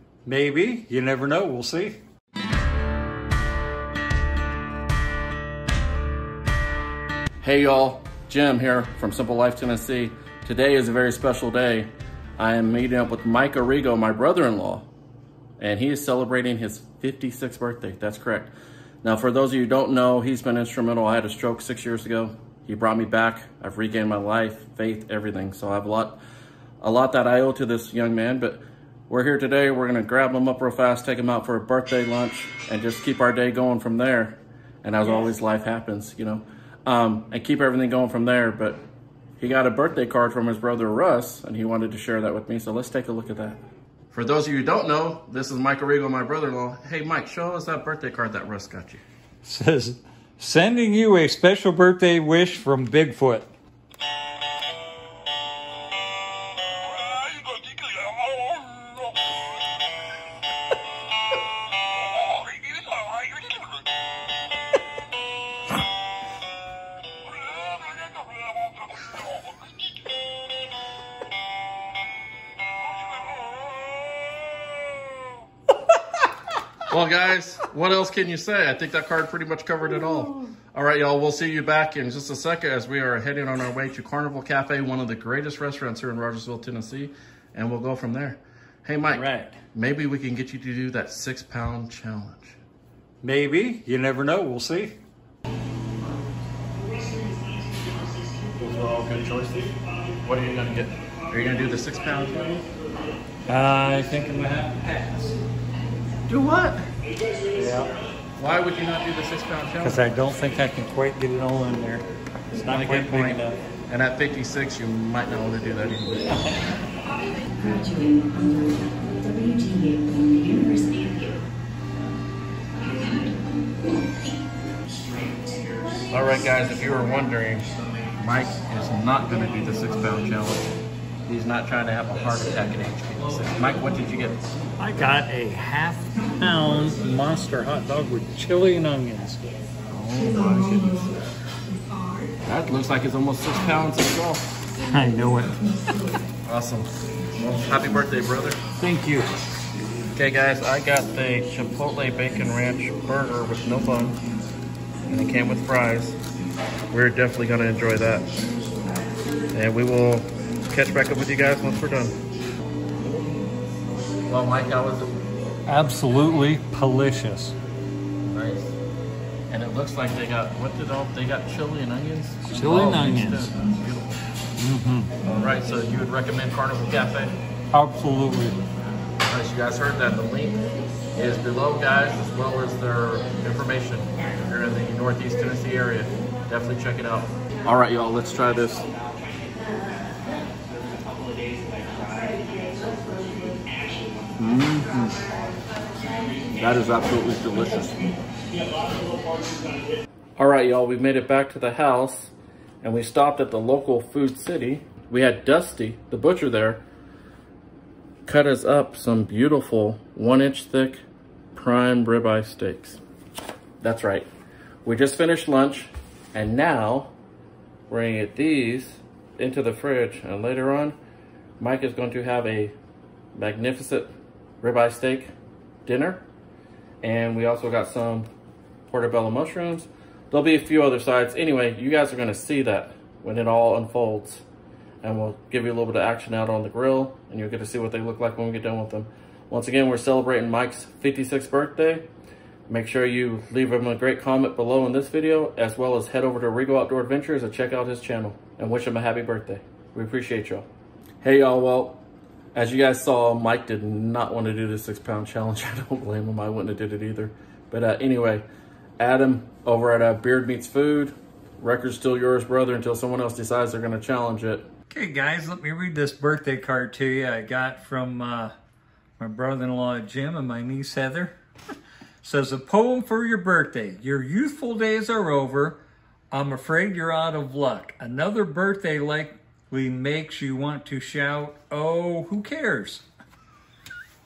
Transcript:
Maybe. You never know. We'll see. Hey, y'all. Jim here from Simple Life, Tennessee. Today is a very special day. I am meeting up with Mike Arrigo, my brother-in-law, and he is celebrating his 56th birthday. That's correct. Now, for those of you who don't know, he's been instrumental. I had a stroke six years ago. He brought me back. I've regained my life, faith, everything. So I have a lot, a lot that I owe to this young man. But we're here today. We're gonna grab him up real fast, take him out for a birthday lunch, and just keep our day going from there. And as always, life happens, you know, um, and keep everything going from there. But he got a birthday card from his brother Russ, and he wanted to share that with me. So let's take a look at that. For those of you who don't know, this is Michael Arrigo, my brother-in-law. Hey, Mike, show us that birthday card that Russ got you. Says, sending you a special birthday wish from Bigfoot. Well, guys, what else can you say? I think that card pretty much covered it all. All right, y'all, we'll see you back in just a second as we are heading on our way to Carnival Cafe, one of the greatest restaurants here in Rogersville, Tennessee, and we'll go from there. Hey, Mike, Right. maybe we can get you to do that six pound challenge. Maybe. You never know. We'll see. Those were all good choices. What are you going to get? Are you going to do the six pound challenge? I think I'm gonna have to pass. Do what? Yeah. Why would you not do the six pound challenge? Because I don't think I can quite get it all in there. It's not Not a quite good big point. enough. And at 56, you might not want to do that either. graduating from WGA from the University of Yale. All right, guys, if you were wondering, Mike is not going to do the six pound challenge. He's not trying to have a heart attack at age 56. Mike, what did you get? I got a half pound monster hot dog with chili and onions. Oh my goodness. That looks like it's almost six pounds as well. I know it. Awesome. Well, happy birthday, brother. Thank you. Okay, guys, I got the Chipotle Bacon Ranch burger with no bun, and it came with fries. We're definitely going to enjoy that. And we will catch back up with you guys once we're done. Well, Mike, how was it? Absolutely delicious. Nice. And it looks like they got, what did all, they got chili and onions? Chili and All mixed onions. in. Beautiful. All right, so you would recommend Carnival Cafe? Absolutely. As you guys heard that, the link is below, guys, as well as their information. If you're in the Northeast Tennessee area, definitely check it out. All right, y'all, let's try this. Mm-hmm. That is absolutely delicious. All right, y'all, we made it back to the house and we stopped at the local Food City. We had Dusty, the butcher there, cut us up some beautiful one inch thick prime ribeye steaks. That's right. We just finished lunch and now we're gonna get these into the fridge and later on, Mike is going to have a magnificent ribeye steak dinner. And we also got some portobello mushrooms. There'll be a few other sides. Anyway, you guys are gonna see that when it all unfolds and we'll give you a little bit of action out on the grill and you'll get to see what they look like when we get done with them. Once again, we're celebrating Mike's 56th birthday. Make sure you leave him a great comment below in this video, as well as head over to Arrigo Outdoor Adventures and check out his channel and wish him a happy birthday. We appreciate y'all. Hey y'all, well, as you guys saw, Mike did not want to do the six pound challenge. I don't blame him. I wouldn't have did it either. But uh, anyway, Adam over at uh, Beard Meets Food, record's still yours, brother, until someone else decides they're going to challenge it. Okay, guys, let me read this birthday card to you. I got from uh, my brother-in-law Jim and my niece Heather. Says a poem for your birthday. Your youthful days are over. I'm afraid you're out of luck. Another birthday likely makes you want to shout, "Oh, who cares?"